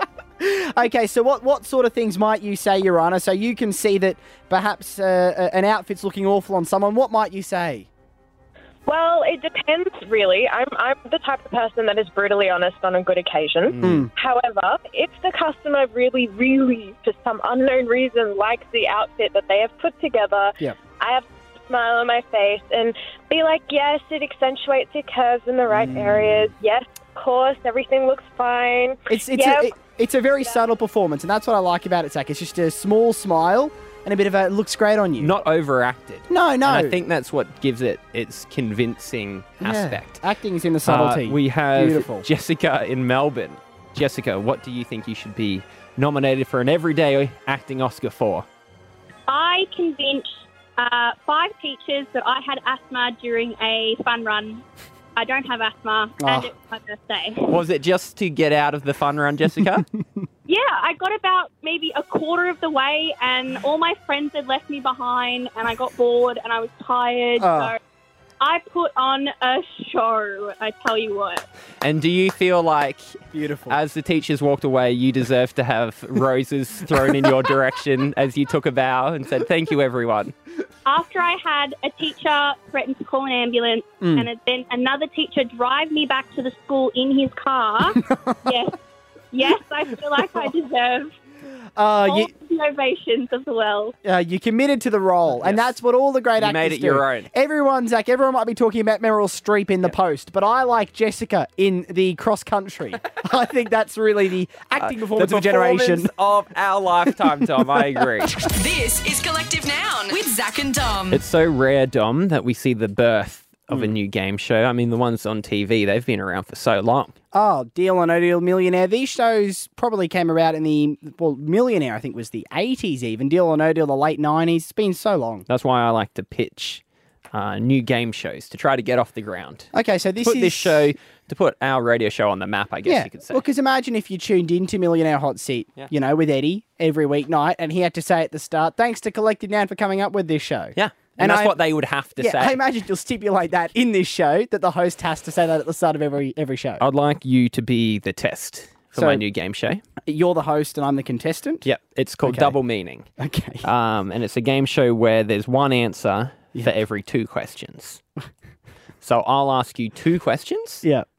Okay, so what, what sort of things might you say, Urana? So you can see that perhaps uh, a- an outfit's looking awful on someone. What might you say? Well, it depends, really. I'm, I'm the type of person that is brutally honest on a good occasion. Hmm. However, if the customer really, really, for some unknown reason, likes the outfit that they have put together, Yep. I have to smile on my face and be like, yes, it accentuates your curves in the right Mm. areas. Yes, of course, everything looks fine. It's it's Yep. a, it- it's a very subtle performance, and that's what I like about it, Zach. It's just a small smile and a bit of a looks great on you. Not overacted. no, no. And I think that's what gives it its convincing aspect. Acting's in the Uh, subtlety. we have beautiful. Jessica in Melbourne. Jessica, what do you think you should be nominated for an Everyday Acting Oscar for? I convinced uh, five teachers that I had asthma during a fun run. I don't have asthma, and Ah. it was my birthday. Was it just to get out of the fun run, Jessica? Yeah, I got about maybe a quarter of the way, and all my friends had left me behind, and I got bored and I was tired. Ah. So I put on a show. I tell you what. and do you feel like, beautiful. as the teachers walked away, you deserve to have roses thrown in your direction as you took a bow and said, Thank you, everyone? After I had a teacher threaten to call an ambulance, Mm. and then another teacher drive me back to the school in his car. yes, yes, I feel like I deserve Uh, all you, the ovations of the world. uh, you committed to the role, and Yes. that's what all the great You actors made it do. your own. Everyone, Zach, everyone might be talking about Meryl Streep in the post, but I like Jessica in the cross country. I think that's really the Uh, acting performance the of the generation. performance of our lifetime, Tom. I agree. This is Collective Noun with Zach and Dom. It's so rare, Dom, that we see the birth of Hmm. a new game show. I mean, the ones on TV, they've been around for so long. Oh, Deal or No Deal Millionaire. These shows probably came about in the, well, Millionaire, I think, was the 80s even. Deal or No Deal, the late 90s. It's been so long. That's why I like to pitch uh, new game shows to try to get off the ground. Okay, so Uh, this put is. this show, to put our radio show on the map, I guess Yeah. you could say. Well, because imagine if you tuned into Millionaire Hot Seat, you know, with Eddie every weeknight, and he had to say at the start, thanks to Collective Noun for coming up with this show. yeah. And, And that's I- what they would have to Yeah, say. I imagine you'll stipulate that in this show that the host has to say that at the start of every every show. I'd like you to be the test for So- my new game show. You're the host and I'm the contestant. Yep. It's called Double Meaning. Okay. Um, and it's a game show where there's one answer for every two questions. so I'll ask you two questions. yeah.